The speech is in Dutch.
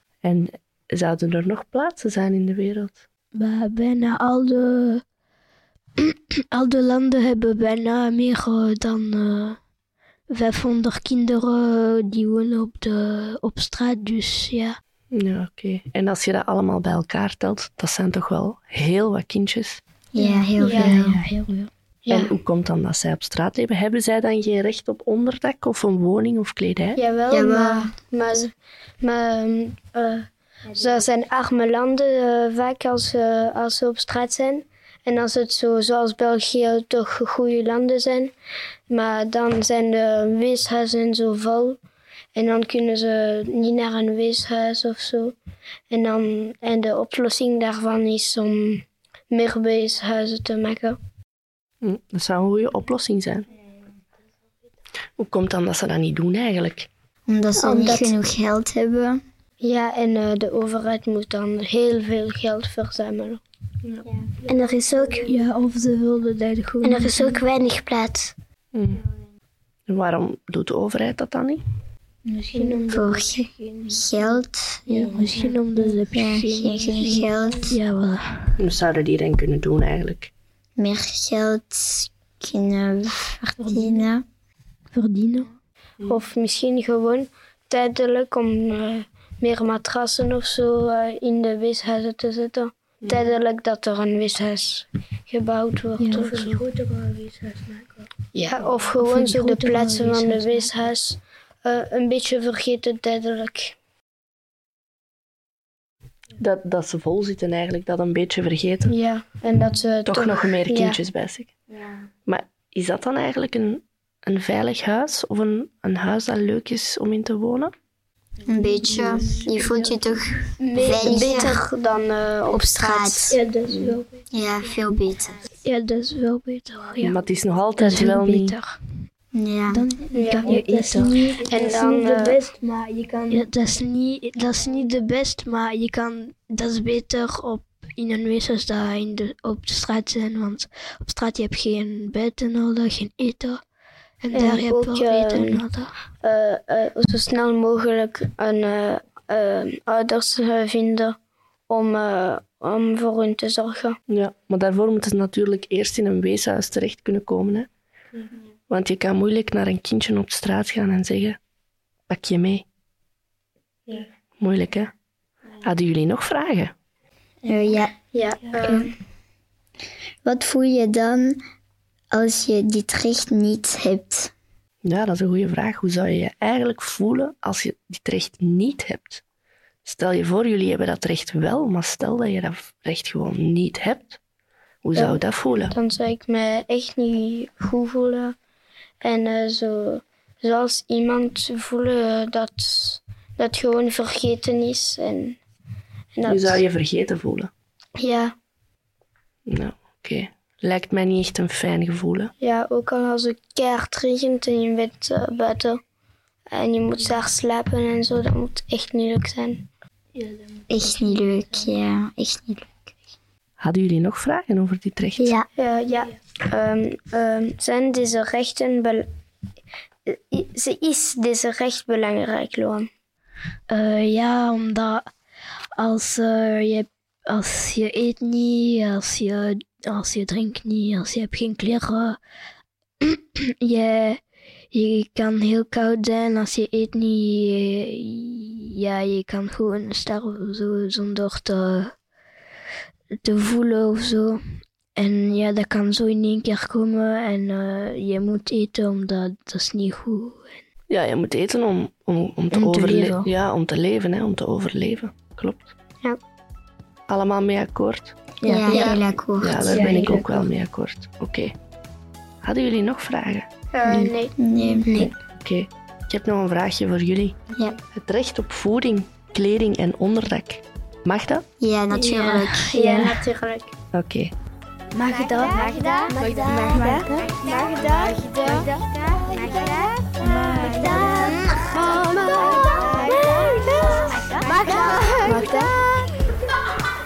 En zouden er nog plaatsen zijn in de wereld? Maar bijna al de, al de landen hebben bijna meer eh, dan eh, 500 kinderen eh, die wonen op, de, op straat. Dus ja, Ja, oké. En als je dat allemaal bij elkaar telt, dat zijn toch wel heel wat kindjes. Ja, heel ja, veel. ja, heel veel. Ja. En hoe komt dan dat zij op straat leven? Hebben zij dan geen recht op onderdak of een woning of kledij? Jawel, Jawel. Oh, maar, maar, ze- maar ehm, eh, ze zijn arme landen eh, vaak als, ze- als ze op straat zijn. En als het zo, zoals België toch goede landen zijn. Maar dan zijn de weeshuizen zo vol. En dan kunnen ze niet naar een weeshuis of zo. En, dan, en de oplossing daarvan is om meer weeshuizen te maken. Hm, dat zou een goede oplossing zijn. Hoe komt dan dat ze dat niet doen eigenlijk? Omdat ze Omdat- niet genoeg geld hebben. Ja, en eh, de overheid moet dan heel veel geld verzamelen. En er is ook, Ja, of ze wilden dat gewoon. en er is ook weinig plaats. Hm. En waarom doet de overheid dat dan niet? misschien om Voor ge- geld. ja, misschien omdat ze Ja, geen, geen geld. Ja, voilà. Wat zouden die dan kunnen doen eigenlijk? Meer geld kunnen verdienen. verdienen. Of misschien gewoon tijdelijk om eh, meer matrassen of zo eh, in de weeshuizen te zetten. Tijdelijk dat er een weeshuis gebouwd wordt Ja. of zo. Ja, of gewoon een zo de grotere plaatsen van de weeshuis weeshuis eh, een beetje vergeten tijdelijk. Dat, dat ze vol zitten eigenlijk, dat een beetje vergeten. Ja, en dat ze Toch, nog meer ja. kindjes bij zich. Maar is dat dan eigenlijk een, een veilig huis? Of een, een huis dat leuk is om in te wonen? Een beetje. Je voelt je toch Be- Veiliger. beter dan eh, op op straat. Ja, dat is wel. Ja, veel beter. Ja, dat is wel beter. Ja, Maar het is nog dat altijd is wel wel niet... beter. Ja. Dan Ja. kan je eten. En dan, eh, Ja, dat is niet, dat is niet de best, maar je kan, dat is beter op, in een weeshuis dan in de, op de straat zijn. Want op straat heb je geen bed en al dat, geen eten. En, En daar heb je ook, wel eten en eh, al dat. eh, eh, zo snel mogelijk een eh, eh, ouders eh, vinden om, eh, om voor hun te zorgen. Ja, maar daarvoor moeten ze natuurlijk eerst in een weeshuis terecht kunnen komen. Hè? Want je kan moeilijk naar een kindje op straat gaan en zeggen... Pak je mee. Moeilijk, hè? Hadden jullie nog vragen? Eh, ja, Ja, eh, Wat voel je dan als je dit recht niet hebt? Ja, dat is een goede vraag. Hoe zou je je eigenlijk voelen als je dit recht niet hebt? Stel je voor, jullie hebben dat recht wel, maar stel dat je dat recht gewoon niet hebt. Hoe zou je dat voelen? dan zou ik me echt niet goed voelen. En eh, zo, zoals iemand voelen eh, dat, dat gewoon vergeten is. En, en dat, Je zou je vergeten voelen. ja, Nou, oké. Lijkt mij niet echt een fijn gevoel. hè? ja, ook al als het keihard regent en je bent eh, buiten. En je moet daar slapen en zo, dat moet echt niet leuk zijn. Echt niet leuk, ja. Echt niet leuk. Hadden jullie nog vragen over dit recht? Ja, Eh, ja. Ehm, ehm, zijn deze rechten. bel- eh, i- Ze is deze recht belangrijk, Loan. Eh, ja, omdat als, eh, je, als je eet niet, als je, als je drinkt niet, als je hebt geen kleren, je, je kan heel koud zijn als je eet niet. je- ja, je kan gewoon sterven of zo, zonder te, te voelen of zo. En ja, dat kan zo in één keer komen en eh, je moet eten omdat dat is niet goed. Ja, je moet eten om, om, om te Om te overleven. leven. Ja, om te leven, hè, om te overleven. Klopt. Ja. Allemaal mee akkoord? ja, ja. heel akkoord. Oh, Ja, daar ben ik ook wel mee akkoord. Oké. Hadden jullie nog vragen? Eh, nee. Nee, nee. Oké, ik heb nog een vraagje voor jullie. Ja. Het recht op voeding, kleding en onderdak. Mag dat? Ja, natuurlijk. Ja, natuurlijk. Oké. Magda, Magda, Magda, Magda, Magda, Magda, Magda, Magda, Mama, Magda, Magda, Magda,